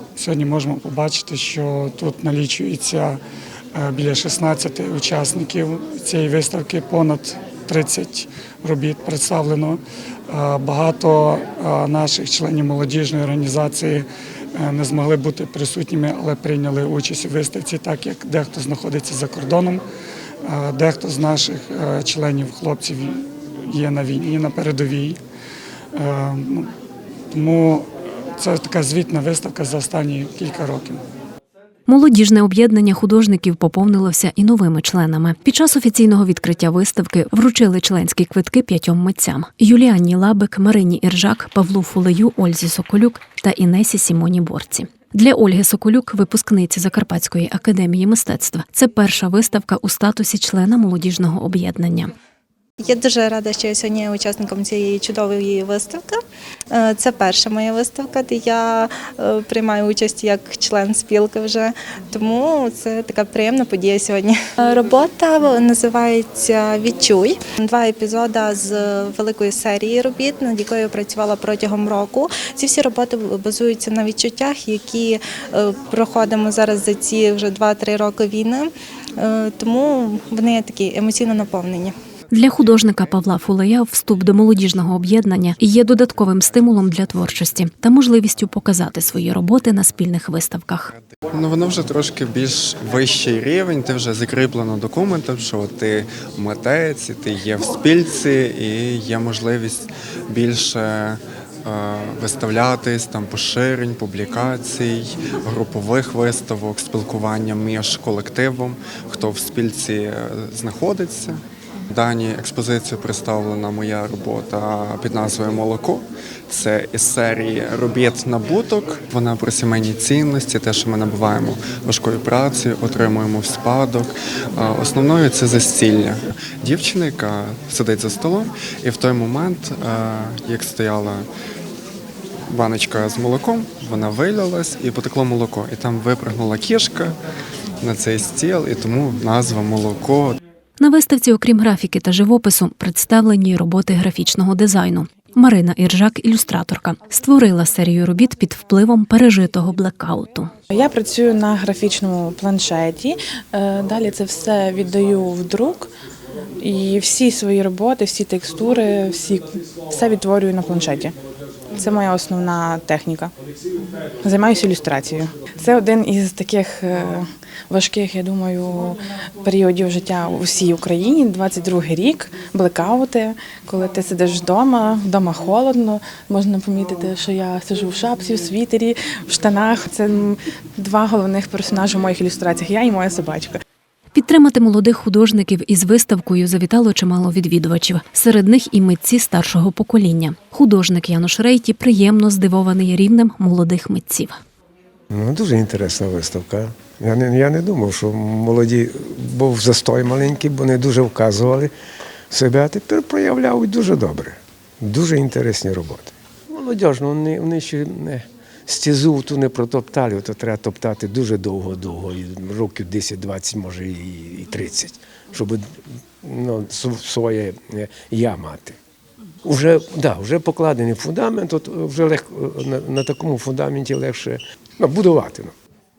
Сьогодні можемо побачити, що тут налічується біля 16 учасників цієї виставки, понад 30 робіт представлено. Е, Багато е, наших членів молодіжної організації е, не змогли бути присутніми, але прийняли участь у виставці, так як дехто знаходиться за кордоном, е, дехто з наших е, членів хлопців є на війні, на передовій. Е, ну, Тому це така звітна виставка за останні кілька років. Молодіжне об'єднання художників поповнилося і новими членами. Під час офіційного відкриття виставки вручили членські квитки п'ятьом митцям: Юліані Лабик, Марині Іржак, Павлу Фулею, Ользі Соколюк та Інесі Сімоні Борці. Для Ольги Соколюк, випускниці Закарпатської академії мистецтва, це перша виставка у статусі члена молодіжного об'єднання. Я дуже рада, що я сьогодні є учасником цієї чудової виставки. Е, Це перша моя виставка, де я е, приймаю участь як член спілки вже. Тому це така приємна подія сьогодні. Е, Робота називається Відчуй. Два епізоди з великої серії робіт, над якою я працювала протягом року. Ці всі роботи базуються на відчуттях, які проходимо зараз за ці вже 2-3 роки війни. Тому вони такі емоційно наповнені. Для художника Павла Фулея вступ до молодіжного об'єднання є додатковим стимулом для творчості та можливістю показати свої роботи на спільних виставках. Ну воно вже трошки більш вищий рівень. Ти вже закріплено документом, що ти митець, ти є в спільці, і є можливість більше е, виставлятись там поширень, публікацій, групових виставок, спілкування між колективом, хто в спільці е, знаходиться. В даній експозиції представлена моя робота під назвою Молоко. Це із серії робіт набуток. Вона про сімейні цінності, те, що ми набуваємо важкою працею, отримуємо в спадок. Основною це застілля. Дівчина, яка сидить за столом, і в той момент, е, як стояла баночка з молоком, вона вилялась і потекло молоко. І там випрыгнула кішка на цей стіл, і тому назва молоко. На виставці, окрім графіки та живопису, представлені роботи графічного дизайну. Марина Іржак, ілюстраторка, створила серію робіт під впливом пережитого блекауту. Я працюю на графічному планшеті. Е, Далі це все віддаю в друк. І всі свої роботи, всі текстури, всі, все відтворюю на планшеті. Це моя основна техніка. Займаюся ілюстрацією. Це один із таких е, важких, я думаю, періодів життя у всій Україні. 22-й рік, блекаути, коли ти сидиш вдома, вдома холодно. Можна помітити, що я сижу в шапці, в світері, в штанах. Це два головних персонажі в моїх ілюстраціях. Я і моя собачка. Підтримати молодих художників із виставкою завітало чимало відвідувачів. Серед них і митці старшого покоління. Художник Януш Рейті приємно здивований рівнем молодих митців. Ну, дуже інтересна виставка. Я не, я не думав, що молоді був застой маленький, бо не дуже вказували себе, а тепер проявляють дуже добре. Дуже інтересні роботи. Молодіжно, вони, вони ще не стізу ту не протоптали, то треба топтати дуже довго-довго, років 10-20, може і, і 30, щоб ну, своє е, я мати. Уже, да, вже покладений фундамент, от вже легко, на, на такому фундаменті легше ну, будувати. Ну.